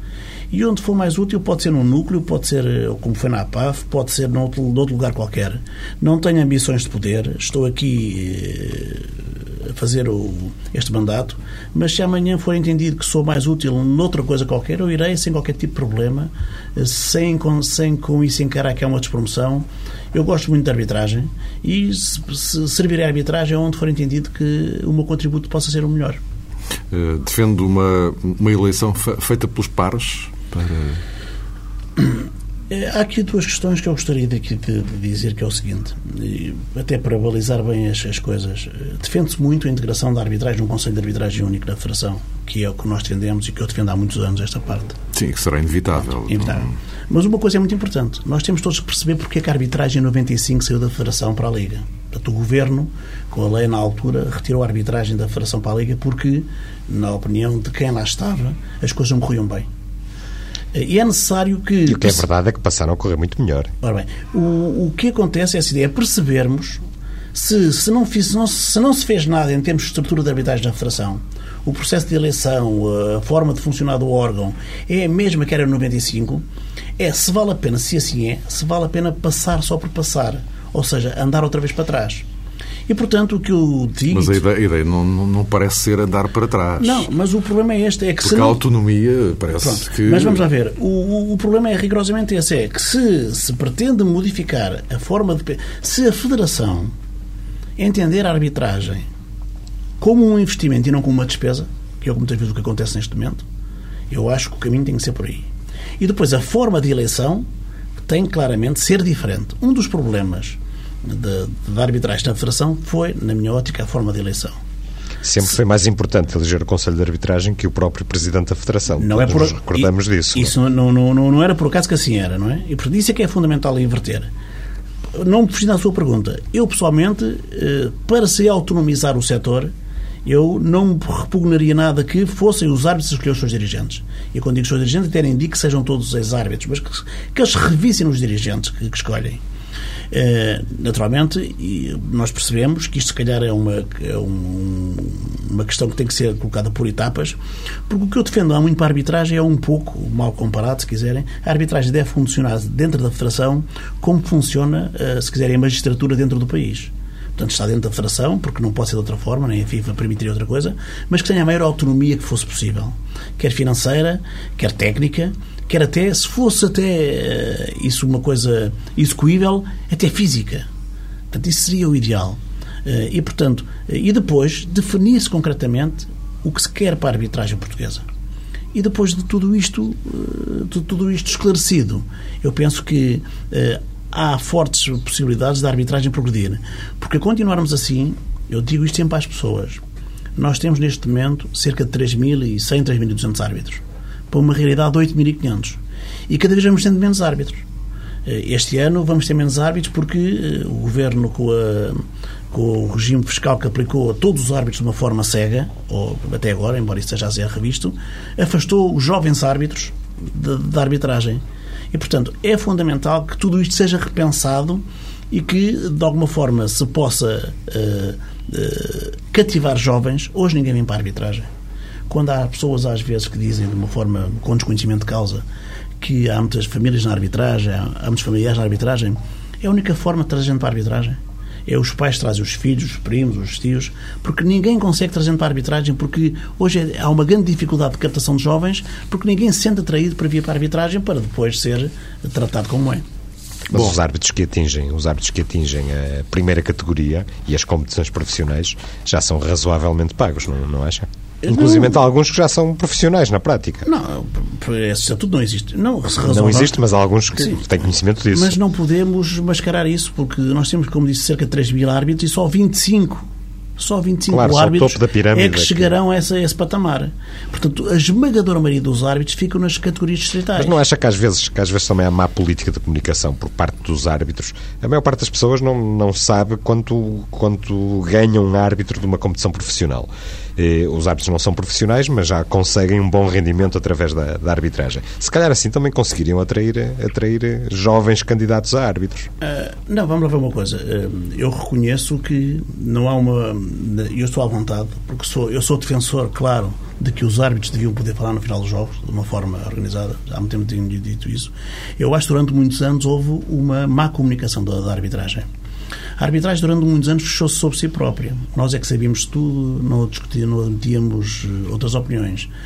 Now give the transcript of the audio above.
E onde for mais útil pode ser num núcleo, pode ser, eh, como foi na APAF, pode ser noutro, noutro lugar qualquer. Não tenho ambições de poder, estou aqui a fazer o, este mandato, mas se amanhã for entendido que sou mais útil noutra coisa qualquer, eu irei sem qualquer tipo de problema, sem, com, sem com isso encarar que é uma despromoção. Eu gosto muito de arbitragem e se, se servirei a arbitragem onde for entendido que o meu contributo possa ser o melhor. Uh, defendo uma, uma eleição feita pelos pares para há aqui duas questões que eu gostaria de, de dizer, que é o seguinte, até para balizar bem as, as coisas. Defende-se muito a integração da arbitragem num Conselho de Arbitragem Único da Federação, que é o que nós defendemos e que eu defendo há muitos anos esta parte. Sim, que será inevitável. inevitável. Mas uma coisa é muito importante. Nós temos todos que perceber porque é que a arbitragem em 95 saiu da Federação para a Liga. Portanto, o Governo, com a lei na altura, retirou a arbitragem da Federação para a Liga porque, na opinião de quem lá estava, as coisas não corriam bem. E é necessário que. E o que é verdade é que passaram a correr muito melhor. Ora bem, o, o que acontece é essa ideia, é percebermos se, se, não fiz, se, não, se não se fez nada em termos de estrutura de arbitragem da Federação, o processo de eleição, a forma de funcionar do órgão é a mesma que era no 95, é se vale a pena, se assim é, se vale a pena passar só por passar. Ou seja, andar outra vez para trás. E, portanto, o que eu digo... Mas a ideia, a ideia não, não, parece ser andar para trás. Não, mas o problema é este. É que Porque não... a autonomia parece Pronto, que... Mas vamos lá ver. O, o problema é rigorosamente esse. É que se se pretende modificar a forma de... Se a Federação entender a arbitragem como um investimento e não como uma despesa, que é muitas vezes o que acontece neste momento, eu acho que o caminho tem que ser por aí. E depois a forma de eleição tem claramente ser diferente. Um dos problemas da arbitragem da Federação foi, na minha ótica, a forma de eleição. Sempre foi mais importante eleger o Conselho de Arbitragem que o próprio Presidente da Federação. Não é por... Nos recordamos e, disso. Isso não, não, não, não, era por acaso que assim era, não é? E por isso é que é fundamental inverter. Não me fugindo à sua pergunta. Eu, pessoalmente, eh, para se autonomizar o setor, eu não repugnaria nada que fossem os árbitros a escolher os seus dirigentes. E quando digo os seus dirigentes, até nem digo que sejam todos os ex-árbitros, mas que, que eles revissem os dirigentes que, que escolhem. Eh, naturalmente, nós percebemos que isto, se calhar, é uma, é um, uma questão que tem que ser colocada por etapas, porque o que eu defendo há muito para a arbitragem é um pouco, mal comparado, se quiserem, a arbitragem deve funcionar dentro da Federação como funciona, eh, se quiserem, a magistratura dentro do país. Portanto está dentro da federação, porque não pode ser de outra forma, nem a FIFA permitiria outra coisa, mas que tenha a maior autonomia que fosse possível, quer financeira, quer técnica, quer até, se fosse até eh, isso uma coisa execuível, até física. Portanto, isso seria o ideal. Eh, e, portanto, eh, e depois definir-se concretamente o que se quer para a arbitragem portuguesa. E depois de tudo isto, de tudo isto esclarecido, eu penso que há fortes possibilidades da arbitragem progredir. Porque continuarmos assim, eu digo isto sempre às pessoas, nós temos neste momento cerca de 3.100, 3.200 árbitros, para uma realidade de 8.500. E cada vez vamos tendo menos árbitros. Este ano vamos ter menos árbitros porque o Governo, com a com o regime fiscal que aplicou a todos os árbitros de uma forma cega, ou até agora, embora isso esteja a ser revisto, afastou os jovens árbitros da arbitragem. E, portanto, é fundamental que tudo isto seja repensado e que, de alguma forma, se possa uh, uh, cativar jovens. Hoje ninguém vem para a arbitragem. Quando há pessoas, às vezes, que dizem de uma forma com desconhecimento de causa que há muitas famílias na arbitragem, há muitos familiares na arbitragem, é a única forma de trazer gente para a arbitragem é os pais que trazem os filhos, os primos, os tios, porque ninguém consegue trazer para a arbitragem, porque hoje há uma grande dificuldade de captação de jovens, porque ninguém se sente atraído para vir para a arbitragem para depois ser tratado como é. Mas Bom. os árbitros que atingem, os árbitros que atingem a primeira categoria e as competições profissionais já são razoavelmente pagos, não, não acha? Inclusive há alguns que já são profissionais na prática. Não, esse estatuto não existe. Não, não existe, mas há alguns que Sim. têm conhecimento disso. Mas não podemos mascarar isso, porque nós temos, como disse, cerca de 3 mil árbitros e só 25 só 25 claro, árbitros da pirâmide é que chegarão a esse, a esse patamar. Portanto, a esmagadora maioria dos árbitros ficam nas categorias distritais. Mas não acha que às vezes, que às vezes também há má política de comunicação por parte dos árbitros? A maior parte das pessoas não, não sabe quanto, quanto ganha um árbitro de uma competição profissional. Eh, os árbitros não são profissionais, mas já conseguem um bom rendimento através da, da arbitragem. Se calhar assim também conseguiriam atrair, atrair jovens candidatos a árbitros. Uh, não, vamos lá ver uma coisa. Uh, eu reconheço que não há uma. Eu estou à vontade, porque sou, eu sou defensor, claro, de que os árbitros deviam poder falar no final dos jogos de uma forma organizada. Há muito tempo tenho dito isso. Eu acho que durante muitos anos houve uma má comunicação da, da arbitragem. A arbitragem, durante muitos anos, fechou-se sobre si própria. Nós é que sabíamos tudo, não discutíamos, não tínhamos eh, outras opiniões.